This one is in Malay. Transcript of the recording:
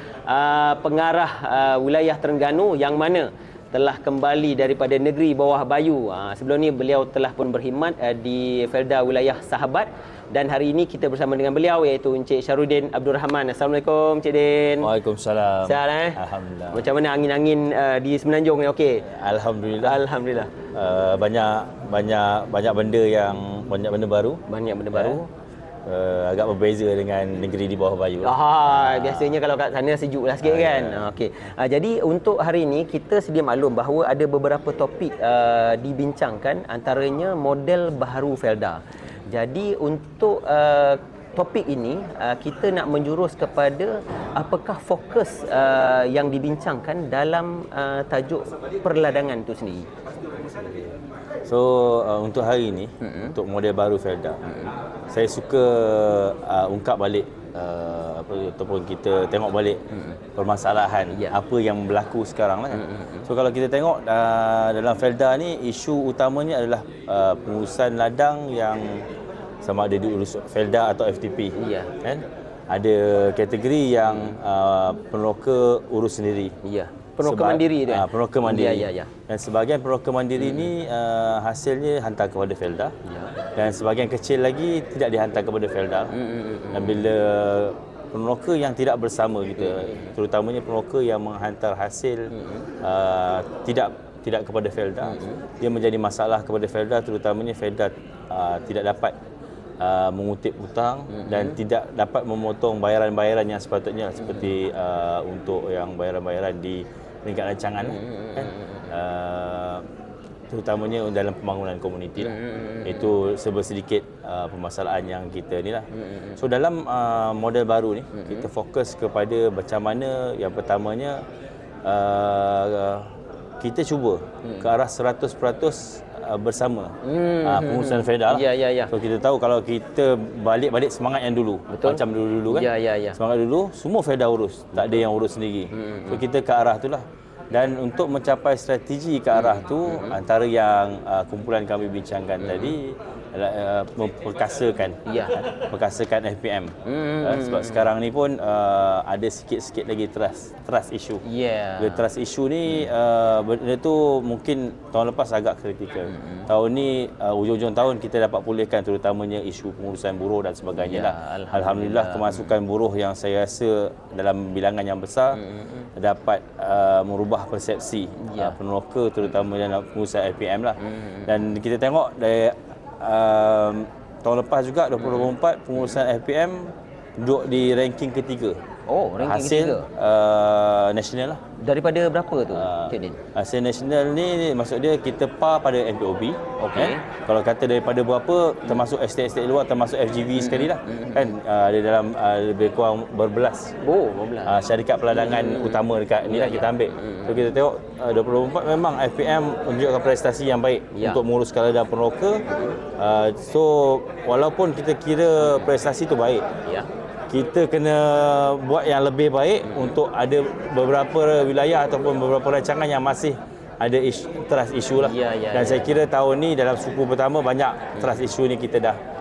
uh, pengarah uh, wilayah Terengganu yang mana telah kembali daripada negeri bawah bayu. Uh, sebelum ni beliau telah pun berkhidmat uh, di Felda wilayah Sahabat dan hari ini kita bersama dengan beliau iaitu Encik Syarudin Abdul Rahman. Assalamualaikum Encik Din. Waalaikumsalam. Sihat eh? Alhamdulillah. Macam mana angin-angin uh, di Semenanjung ni okey? Alhamdulillah. Alhamdulillah. Uh, banyak banyak banyak benda yang banyak benda baru. Banyak benda baru. Uh, agak berbeza dengan negeri di bawah bayu. Ah, biasanya kalau kat sana sejuk lah sikit Ah, kan. ya. Ah, Okey. Ah, jadi untuk hari ini kita sedia maklum bahawa ada beberapa topik uh, dibincangkan antaranya model baharu Felda. Jadi untuk uh, topik ini uh, kita nak menjurus kepada apakah fokus uh, yang dibincangkan dalam uh, tajuk perladangan itu sendiri. So uh, untuk hari ini mm-hmm. untuk model baru Felda. Mm-hmm. Saya suka uh, ungkap balik uh, apa ataupun kita tengok balik mm-hmm. permasalahan Ya. apa yang berlaku sekarang lah. kan. Mm-hmm. So kalau kita tengok uh, dalam Felda ni isu utamanya adalah uh, pengurusan ladang yang sama ada diurus Felda atau FTP. Ya. Kan? Ada kategori yang uh, peneroka urus sendiri. Ya. Peneroka Sebab- mandiri tu. Ah, peneroka mandiri. Ya, ya, ya. Dan sebahagian peneroka mandiri hmm. ni uh, hasilnya hantar kepada Felda. Ya. Dan sebahagian kecil lagi tidak dihantar kepada Felda. Hmm, Dan bila peneroka yang tidak bersama kita, Hmm. terutamanya peneroka yang menghantar hasil uh, tidak tidak kepada Felda, Hmm. dia menjadi masalah kepada Felda terutamanya Felda uh, tidak dapat uh, mengutip hutang Hmm. dan tidak dapat memotong bayaran-bayaran yang sepatutnya seperti uh, untuk yang bayaran-bayaran di peringkat rancangan Hmm, kan? Uh, terutamanya dalam pembangunan komuniti. Lah. Itu sedikit uh, permasalahan yang kita ni lah. So dalam uh, model baru ni kita fokus kepada macam mana yang pertamanya uh, kita cuba ke arah 100% uh, bersama uh, pengurusan federal lah. Ya, ya, ya. So kita tahu kalau kita balik-balik semangat yang dulu Betul. macam dulu-dulu kan. Ya, ya, ya. Semangat dulu semua Feda urus, tak ada yang urus sendiri. Hmm, So kita ke arah itulah. Dan untuk mencapai strategi ke arah tu Hmm, antara yang uh, kumpulan kami bincangkan tadi adalah uh, memperkasakan Ya. perkasakan FPM. Hmm, Uh, sebab sekarang ni pun uh, ada sikit-sikit lagi trust trust issue. Ya. Bila trust issue ni uh, benda tu mungkin tahun lepas agak kritikal. Hmm. Tahun ni uh, ujung-ujung tahun kita dapat pulihkan terutamanya isu pengurusan buruh dan sebagainya Ya, lah. Alhamdulillah. Alhamdulillah kemasukan buruh yang saya rasa dalam bilangan yang besar dapat uh, merubah persepsi Hmm, Ya. uh, peneroka terutamanya dalam pengurusan FPM lah. Dan kita tengok dari um, tahun lepas juga 2024 pengurusan FPM duduk di ranking ketiga. Oh, ranking Hasil ketiga. uh, nasional lah. Daripada berapa tu, Ah. Cik Din? Hasil nasional ni maksud dia kita par pada MPOB. Okey. Kan? Kalau kata daripada berapa termasuk estate-estate luar termasuk FGV sekali lah. Kan uh, ada dalam uh, lebih kurang berbelas Oh, 12. uh, syarikat peladangan utama dekat ni lah ya. kita ambil. So kita tengok uh, 2024 memang FPM menunjukkan prestasi yang baik Ya. untuk menguruskan ladang peneroka. Uh, so walaupun kita kira prestasi tu baik, Ya. Kita kena buat yang lebih baik hmm. untuk ada beberapa wilayah ataupun beberapa rancangan yang masih ada isu, trust issue lah. Ya, ya, Dan ya. saya kira tahun ni dalam suku pertama banyak trust issue ni kita dah